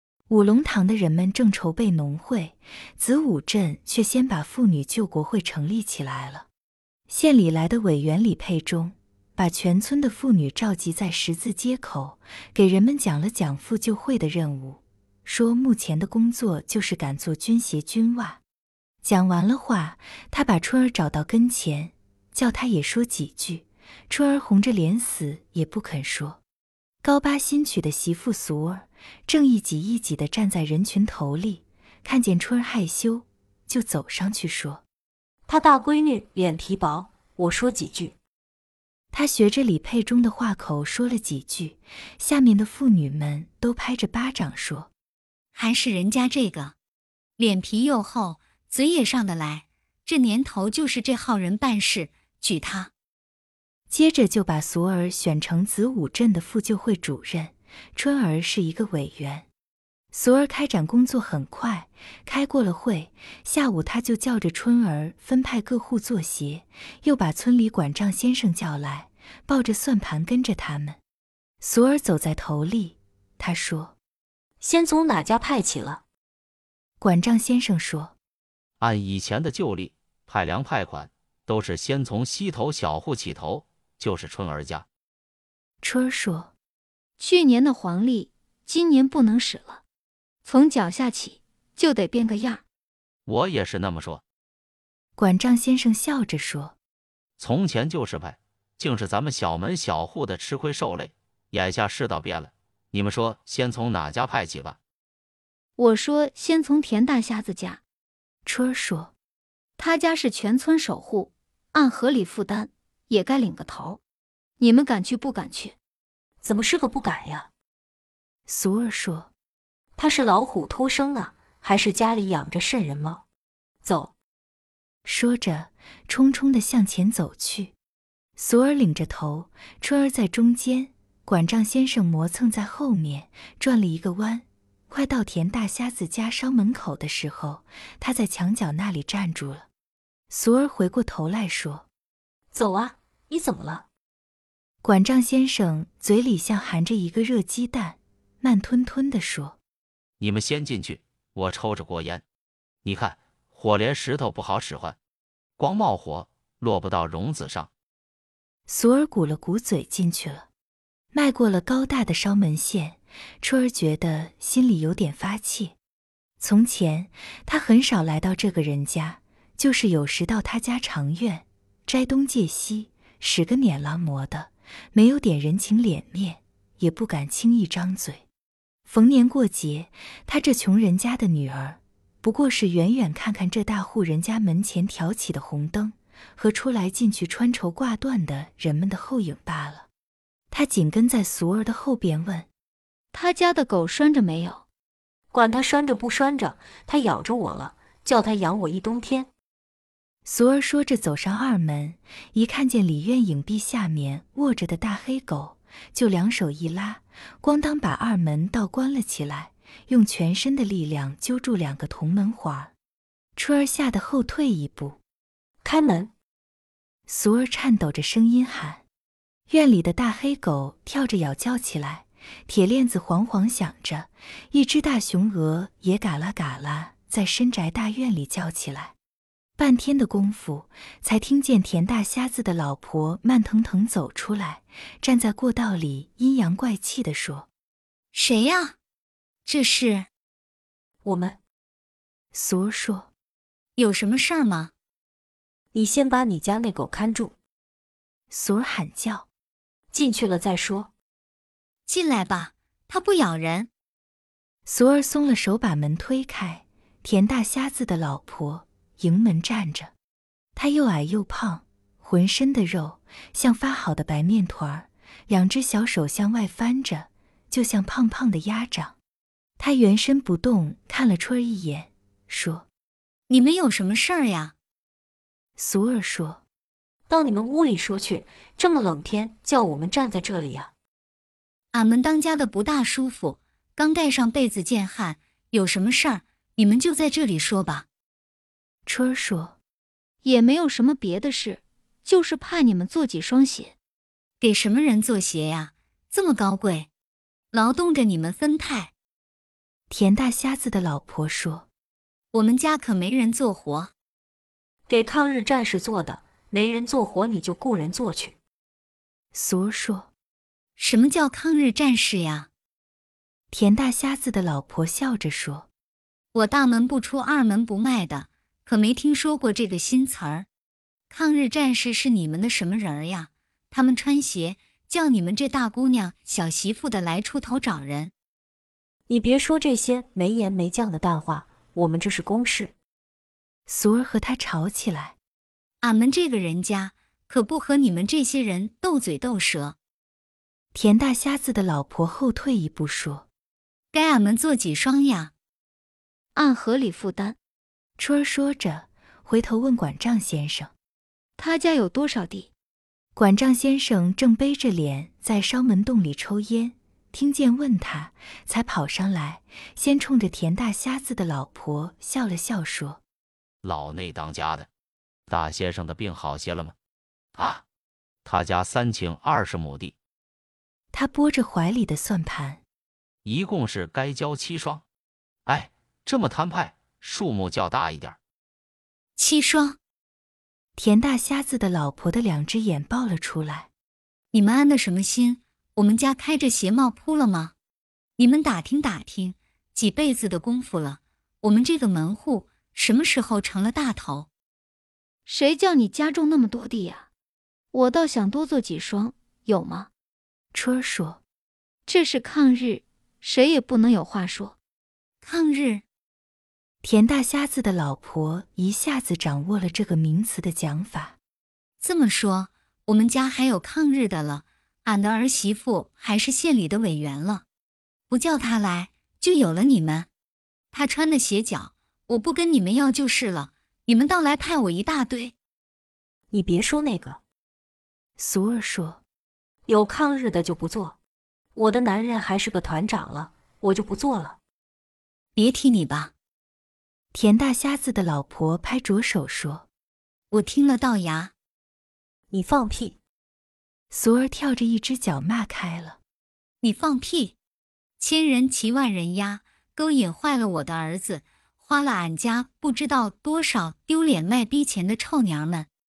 五龙堂的人们正筹备农会，子午镇却先把妇女救国会成立起来了。县里来的委员李佩忠把全村的妇女召集在十字街口，给人们讲了讲妇救会的任务，说目前的工作就是赶做军鞋军袜。讲完了话，他把春儿找到跟前，叫他也说几句。春儿红着脸死也不肯说。高八新娶的媳妇俗儿正一挤一挤地站在人群头里，看见春儿害羞，就走上去说。她大闺女脸皮薄，我说几句。他学着李佩忠的话口说了几句，下面的妇女们都拍着巴掌说还是人家这个，脸皮又厚，嘴也上得来。这年头就是这号人办事，举他。：“接着就把俗儿选成子午镇的妇救会主任，春儿是一个委员。”俗儿开展工作很快，开过了会，下午他就叫着春儿分派各户做鞋，又把村里管账先生叫来，抱着算盘跟着他们。俗儿走在头里，他说先从哪家派起了？：“管账先生说，按以前的旧例，派粮派款都是先从西头小户起头，就是春儿家。春儿说。”去年的黄历，今年不能使了，从脚下起就得变个样儿。我也是那么说。管账先生笑着说从前就是派，竟是咱们小门小户的吃亏受累。眼下世道变了，你们说先从哪家派起吧？我说先从田大瞎子家，：“春儿说。”他家是全村首户，按合理负担也该领个头。你们敢去不敢去？怎么是个不敢呀？俗儿说她是老虎偷生啊，还是家里养着瘆人猫？走，：“说着，冲冲的向前走去。”俗儿领着头，春儿在中间，管账先生磨蹭在后面，转了一个弯。快到田大瞎子家商门口的时候，他在墙角那里站住了。俗儿回过头来说走啊！你怎么了？：“管账先生嘴里像含着一个热鸡蛋，慢吞吞地说。”你们先进去，我抽着锅烟。你看，火连石头不好使唤，光冒火落不到笼子上。俗儿鼓了鼓嘴进去了，迈过了高大的烧门线，春儿觉得心里有点发气。从前他很少来到这个人家，就是有时到他家长院，摘东借西，使个碾郎磨的，没有点人情脸面，也不敢轻易张嘴。逢年过节，他这穷人家的女儿，不过是远远看看这大户人家门前挑起的红灯，和出来进去穿绸挂缎的人们的后影罢了。他紧跟在俗儿的后边问他家的狗拴着没有？管他拴着不拴着，他咬着我了，叫他养我一冬天。俗儿，说着走上二门，一看见李院影壁下面卧着的大黑狗，就两手一拉，咣当把二门倒关了起来，用全身的力量揪住两个铜门环儿。春儿吓得后退一步，开门！俗儿颤抖着声音喊：“院里的大黑狗跳着咬叫起来，铁链子晃晃响着，一只大雄鹅也嘎啦嘎啦在深宅大院里叫起来。”半天的功夫，才听见田大瞎子的老婆慢腾腾走出来，站在过道里阴阳怪气地说谁呀？这是我们，：“俗儿说，有什么事儿吗？你先把你家那狗看住，俗儿喊叫。进去了再说。进来吧，它不咬人。”俗儿松了手，把门推开。田大瞎子的老婆迎门站着，她又矮又胖，浑身的肉像发好的白面团儿，两只小手向外翻着，就像胖胖的鸭掌。她原身不动，看了春儿一眼，说你们有什么事儿呀？：“俗儿说，到你们屋里说去，这么冷天，叫我们站在这里呀、啊俺们当家的不大舒服，刚盖上被子见汗，有什么事儿你们就在这里说吧。春儿说，也没有什么别的事，就是怕你们做几双鞋。给什么人做鞋呀？这么高贵，劳动着你们分派。田大瞎子的老婆说我们家可没人做活，给抗日战士做的，没人做活你就雇人做去。：“俗儿说。什么叫抗日战士呀？”田大瞎子的老婆笑着说我大门不出二门不迈的，可没听说过这个新词儿。抗日战士是你们的什么人儿呀？他们穿鞋，叫你们这大姑娘、小媳妇的来出头找人。你别说这些没盐没酱的淡话，我们这是公事。：“俗儿和他吵起来。俺们这个人家可不和你们这些人斗嘴斗舌，”田大瞎子的老婆后退一步说该俺们做几双呀？按合理负担。：“春儿说着，回头问管账先生。他家有多少地？管账先生正背着脸在烧门洞里抽烟，听见问他，才跑上来，先冲着田大瞎子的老婆笑了笑说老内当家的，大先生的病好些了吗？啊，他家三顷二十亩地，：“他拨着怀里的算盘。一共是该交七双。哎，这么摊派，数目较大一点儿。七双，”田大瞎子的老婆的两只眼爆了出来。你们安的什么心？我们家开着鞋帽铺了吗？你们打听打听，几辈子的功夫了，我们这个门户什么时候成了大头？谁叫你家种那么多地呀、我倒想多做几双，有吗？春儿说这是抗日，谁也不能有话说。抗日。：“田大瞎子的老婆一下子掌握了这个名词的讲法。这么说，我们家还有抗日的了。俺的儿媳妇还是县里的委员了，不叫她来，就有了你们。她穿的鞋脚，我不跟你们要就是了。你们倒来派我一大堆。你别说那个，”俗儿说有抗日的就不做。我的男人还是个团长了，我就不做了。别提你吧，：“田大瞎子的老婆拍着手说。我听了到牙。你放屁！”俗儿跳着一只脚骂开了。你放屁！千人骑万人压，勾引坏了我的儿子，花了俺家不知道多少丢脸卖逼钱的臭娘们！